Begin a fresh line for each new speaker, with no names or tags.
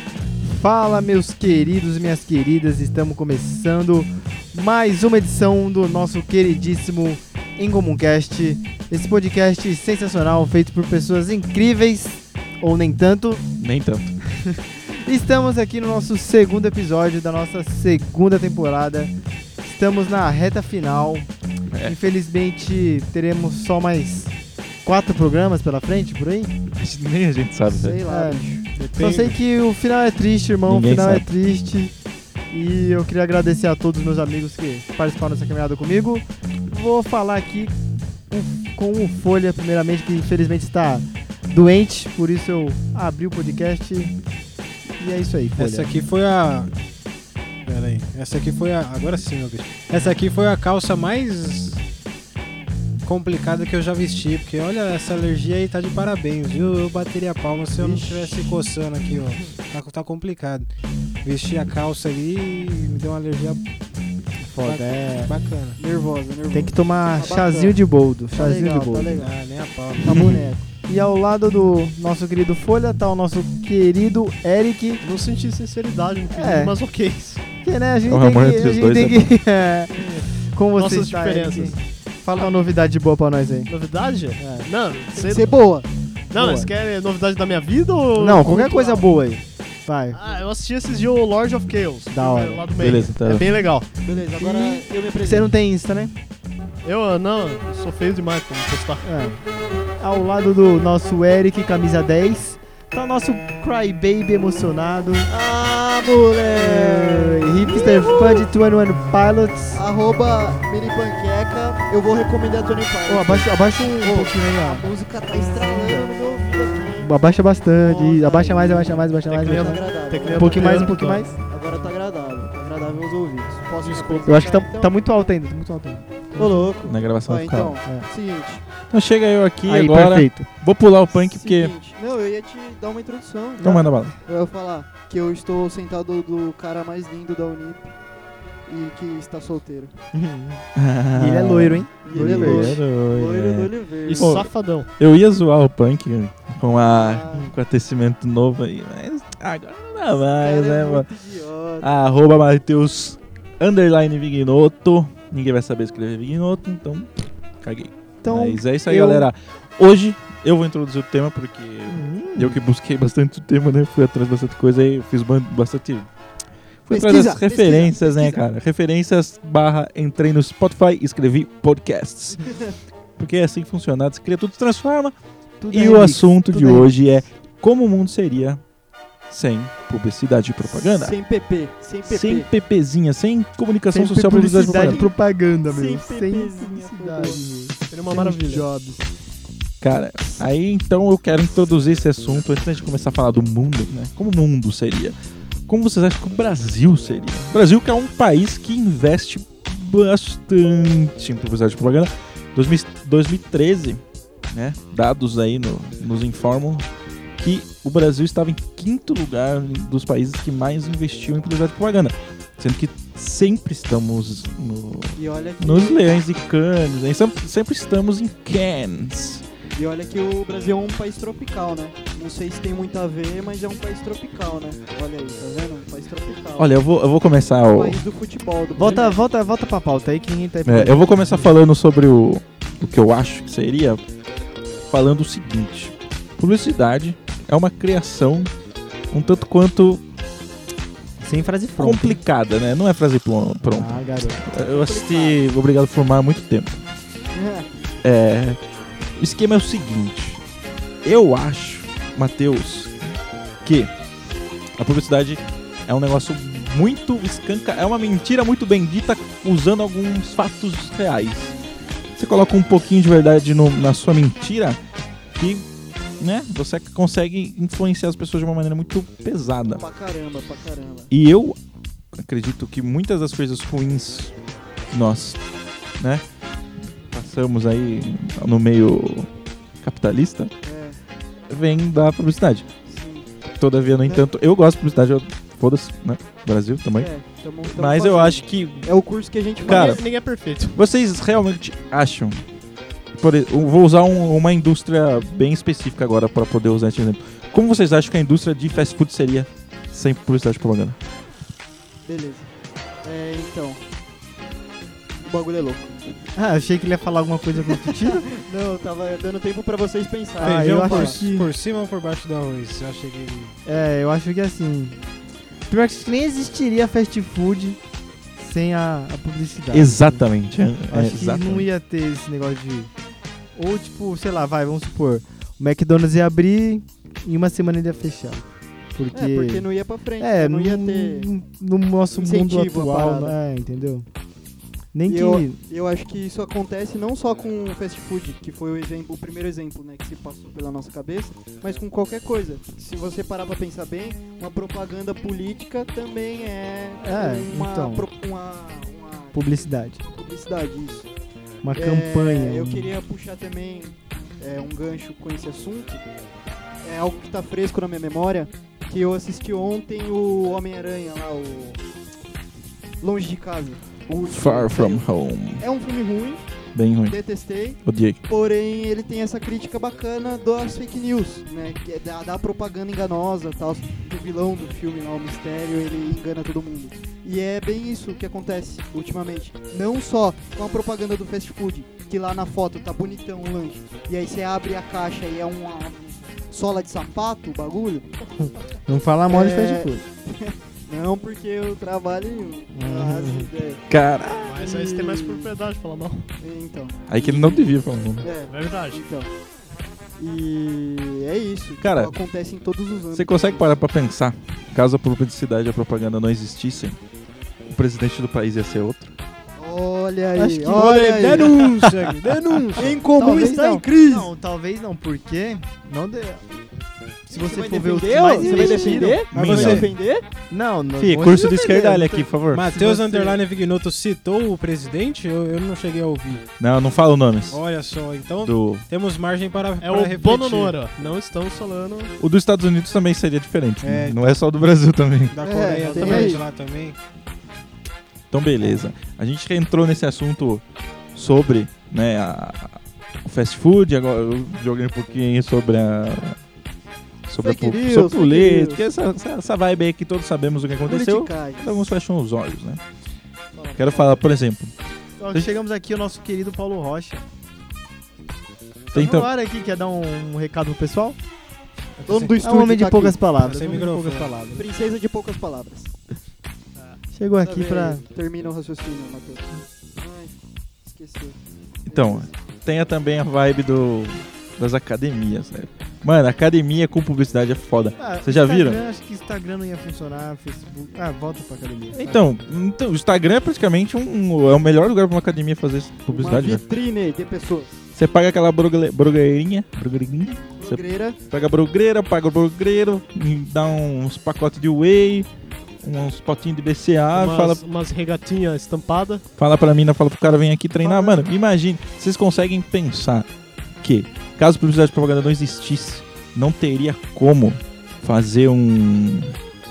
Fala, meus queridos e minhas queridas, estamos começando mais uma edição do nosso queridíssimo Incomuncast, esse podcast sensacional feito por pessoas incríveis, ou nem tanto.
Nem tanto.
Estamos aqui no nosso segundo episódio da nossa segunda temporada, estamos na reta final.
É.
Infelizmente, teremos só mais quatro programas pela frente, por aí?
Nem a gente sabe, velho.
Sei lá,
É.
bicho.
Só sei que o final é triste, irmão.
né? Ninguém
o final é
sabe.
triste. E eu queria agradecer a todos os meus amigos que participaram dessa caminhada comigo. Vou falar aqui com- com o Folha, primeiramente, que infelizmente está doente, por isso eu abri o podcast. E é isso aí, Folha.
Essa aqui foi a. Pera aí. Essa aqui foi a. Agora sim, meu bicho. Essa aqui foi a calça mais complicada que eu já vesti. Porque olha, essa alergia aí tá de parabéns, viu? Eu bateria a palma se eu não
Ixi.
estivesse coçando aqui, ó. Tá, tá complicado. Vesti a calça ali e me deu uma alergia
Foda, é.
bacana.
Nervosa, nervosa.
Tem que tomar
Tá bacana.
chazinho de boldo.
Tá
Chazinho
legal,
de boldo.
Tá legal.
Ah, nem a palma.
Tá boneco.
E ao lado do nosso querido Folha tá o nosso querido Eric.
Não senti sinceridade no filme,
É.
mas ok. isso.
Porque, né, a gente
O
tem que.
amor entre
A
os
gente
dois
tem
é
que é, como você
Nossas
está, Eric?
diferenças.
Fala uma novidade boa pra nós aí.
Novidade?
É.
Não,
Tem que
sei,
ser boa.
boa.
não, você quer novidade da minha vida ou.
Não, qualquer coisa boa aí. Vai.
Ah, eu assisti esses dias o Lord of Chaos.
Da hora.
Lá do meio.
Beleza, tá.
É bem legal.
Beleza, agora eu me
Você
apresento.
não tem Insta, né?
Eu ah, não, eu sou feio demais pra me postar.
É. Ao lado do nosso Eric, camisa 10, tá o nosso Crybaby emocionado.
Ah,
É,
moleque! Ah,
hipster Fud 21 Pilots.
Arroba mini panqueca. Eu vou recomendar Tony Parker.
Ô, abaixa, abaixa um
Ô,
pouquinho aí,
A música tá estralando no meu ouvido
ó. Abaixa bastante.
Nossa,
abaixa mais, abaixa mais, abaixa mais.
aqui.
Abaixa
Agora tá
mais.
agradável.
Teclado.
Um pouquinho mais, um
Teclado.
pouquinho mais.
Agora tá agradável. Tá agradável aos ouvidos. Posso me
Desculpa.
Eu acho que tá,
apresentar,
tá muito alto ainda, tá muito alto ainda.
então? Ô, louco.
Na gravação
Ó,
do
então,
carro.
É.
seguinte.
Então chega eu aqui
Aí,
agora.
perfeito.
Vou pular o punk porque.
seguinte. Não, eu ia te dar uma introdução.
Não manda bala.
Eu ia falar que eu estou sentado do cara mais lindo da Unip e que está solteiro.
E ele é loiro, hein?
E ele é
Ele
loiro.
é loiro,
Loiro
é.
do Ah, olho verde.
E
Pô.
safadão.
Eu ia zoar o punk com, a,
Ah,
com o acontecimento novo aí, mas agora não dá mais,
cara, é
né, mano?
muito idiota.
Arroba Matheus Underline Vignoto. Ninguém vai saber escrever Vignoto, então caguei.
Então.
mas é isso aí,
eu-
galera. Hoje eu vou introduzir o tema porque
Hum.
eu que busquei bastante o tema, né? Fui atrás de bastante coisa aí, fiz ban- bastante. Fui atrás
Pesquisa,
das referências,
pesquisa,
né, cara? Referências barra entrei no Spotify e escrevi podcasts. Porque é assim que funciona, você cria tudo, transforma.
Tudo é
E o
remix,
assunto
tudo
de
é
hoje é como o mundo seria sem publicidade e propaganda.
Sem PP, sem PP.
Sem PPzinha, sem comunicação
Sem
social, publicidade e propaganda.
propaganda,
Sem
meu. Sem
PPzinha,
publicidade.
Seria uma maravilha.
Jobs.
Cara, aí então eu quero introduzir esse assunto antes da gente começar a falar do mundo, né? Como o mundo seria? Como vocês acham que o Brasil seria? O Brasil que é um país que investe bastante em publicidade e propaganda. 2000 2013, né? Dados aí no- nos informam que o Brasil estava em quinto lugar dos países que mais investiu em publicidade e propaganda. Sendo que sempre estamos no,
E olha que,
nos leões e canes, né? Sempre- sempre estamos em cans.
e olha que o Brasil é um país tropical, né? Não sei se tem muito a ver, mas é um país tropical, né? Olha aí, tá vendo? Um país tropical.
Olha, eu vou, eu vou começar
o
o.
país do futebol, do
Volta,
Brasil.
volta, volta pra pauta aí, quem tá aí.
é, eu vou começar falando sobre o, o que eu acho que seria. Falando o seguinte: publicidade é uma criação um tanto quanto
Sem frase pronta.
complicada, né? Não é frase plon- pronta.
Ah, garoto.
Eu assisti Obrigado por Formar há muito tempo. É, o esquema é o seguinte: eu acho, Matheus, que a publicidade é um negócio muito escanca, é uma mentira muito bem dita usando alguns fatos reais. Você coloca um pouquinho de verdade no- na sua mentira que, né, você consegue influenciar as pessoas de uma maneira muito pesada.
Pra caramba, pra caramba.
E eu acredito que muitas das coisas ruins que nós, né, passamos aí no meio capitalista,
É,
vem da publicidade.
sim.
Todavia, no entanto, eu gosto de publicidade, eu, foda-se, né, Brasil também.
É, tamo- tamo
Mas eu
fazendo.
acho que
É o curso que a gente
Cara,
Ninguém- ninguém é perfeito.
vocês realmente acham por e- eu vou usar um- uma indústria bem específica agora para poder usar esse exemplo. Como vocês acham que a indústria de fast food seria sem publicidade propaganda?
Beleza. É, então. O bagulho é louco.
Ah, achei que ele ia falar alguma coisa com sentido.
Não, eu tava dando tempo pra vocês pensarem.
Ah, eu
Feijão por,
acho que-
por cima ou por baixo do arroz? Eu achei que.
É, eu acho que assim. Primeiro que nem existiria fast food sem a, a publicidade.
Exatamente. é-
Tá. Eu
é
Acho que
exatamente.
não ia ter esse negócio de. Ou tipo, sei lá, vai, vamos supor, o McDonald's ia abrir e em uma semana ele ia fechar. Porque.
É, porque não ia pra frente.
É,
não ia ter.
No nosso mundo
incentivo à
atual,
parada.
né? entendeu? Nem
E
que.
eu- Eu acho que isso acontece não só com o fast food, que foi o, exemplo, o primeiro exemplo né, que se passou pela nossa cabeça, mas com qualquer coisa. Se você parar pra pensar bem, uma propaganda política também é,
É,
uma,
então.
pro- uma, uma
Publicidade.
publicidade. Isso.
Uma
É,
campanha.
Eu
um-
queria puxar também é, um gancho com esse assunto. É algo que tá fresco na minha memória, que eu assisti ontem o Homem-Aranha lá, o Longe de Casa. o último
Far
que
from
saiu.
home.
É um filme ruim,
Bem ruim.
detestei,
Odiei.
porém ele tem essa crítica bacana das fake news, né? Que é da, da propaganda enganosa tal. O vilão do filme lá, o mistério, ele engana todo mundo. E é bem isso que acontece ultimamente. Não só com a propaganda do fast food, que lá na foto tá bonitão o lanche, e aí você abre a caixa e é uma sola de sapato o bagulho.
Não fala mal de
É,
fast food.
Não, porque eu trabalho em um.
Hum.
é,
Cara,
Mas aí você tem mais propriedade pra falar mal.
então,
aí que ele não devia falar. o nome.
é,
Verdade.
então. E é isso.
Cara,
acontece em todos os anos.
Você consegue parar pra pensar? Caso a publicidade e a propaganda não existissem, o presidente do país ia ser outro.
Olha aí,
Acho que-
olha aí.
Denúncia! denúncia!
Em comum
Talvez
está
não.
em crise.
Não, talvez não, porque. Não de... Se você
vai
for ver o
defender, ó? Você vai defender?
Mas
Você vai
você-
defender?
Não, não.
Fih,
não
curso de
defender,
esquerda
não
aqui, por favor.
Matheus
você-
Underline Vignoto citou o presidente? Eu, eu não cheguei a ouvir.
Não, não fala nomes.
Olha só, então
Do...
temos margem para.
É
para
o
refletir.
Bononora. Não estamos falando.
O dos Estados Unidos também seria diferente.
É.
Não é só o do Brasil também.
Da
É,
Coreia
tem
do Norte
aí.
lá também.
Então, beleza. A gente que entrou nesse assunto sobre né, a- o fast food, agora eu joguei um pouquinho sobre a. Sobre
Fake
a pu-
news,
sobre
fake
política, essa, essa- essa vibe aí que todos sabemos o que aconteceu. Então,
Politicais.
Alguns fecham os olhos, né? Quero falar, por exemplo,
Então, chegamos aqui o nosso querido Paulo Rocha.
tem,
Então,
tam-
hora aqui, quer dar um, um recado pro pessoal?
Dono
É
do
um
estúdio
homem de
tá aqui.
poucas palavras. um
Sem
homem de
microfone.
poucas palavras.
Princesa de poucas palavras.
Chegou
Manda
aqui
ver
pra.
aí. Termina o raciocínio, Matheus. Ai, esqueci.
então, tenha também a vibe do, das academias, né? Mano, academia com publicidade é foda.
Ah,
Vocês já
Instagram,
viram?
Acho que Instagram não ia funcionar, Facebook. Ah, volta pra academia.
Então, então, o Instagram é praticamente um, é o melhor lugar pra uma academia fazer
Uma
publicidade,
né?
né? velho.
vitrine de pessoas.
Você paga aquela brogle- brogueirinha, brogueirinha,
é-
Você-
Negreira,
Pega a brogueira, paga o brogueiro, hum, dá uns pacotes de whey, uns potinhos de BCA,
umas,
Ah, fala,
umas regatinhas estampadas.
fala pra mina, fala pro cara, vem aqui treinar. Mano, imagine, vocês conseguem pensar que, caso a publicidade de propaganda não existisse, não teria como fazer um.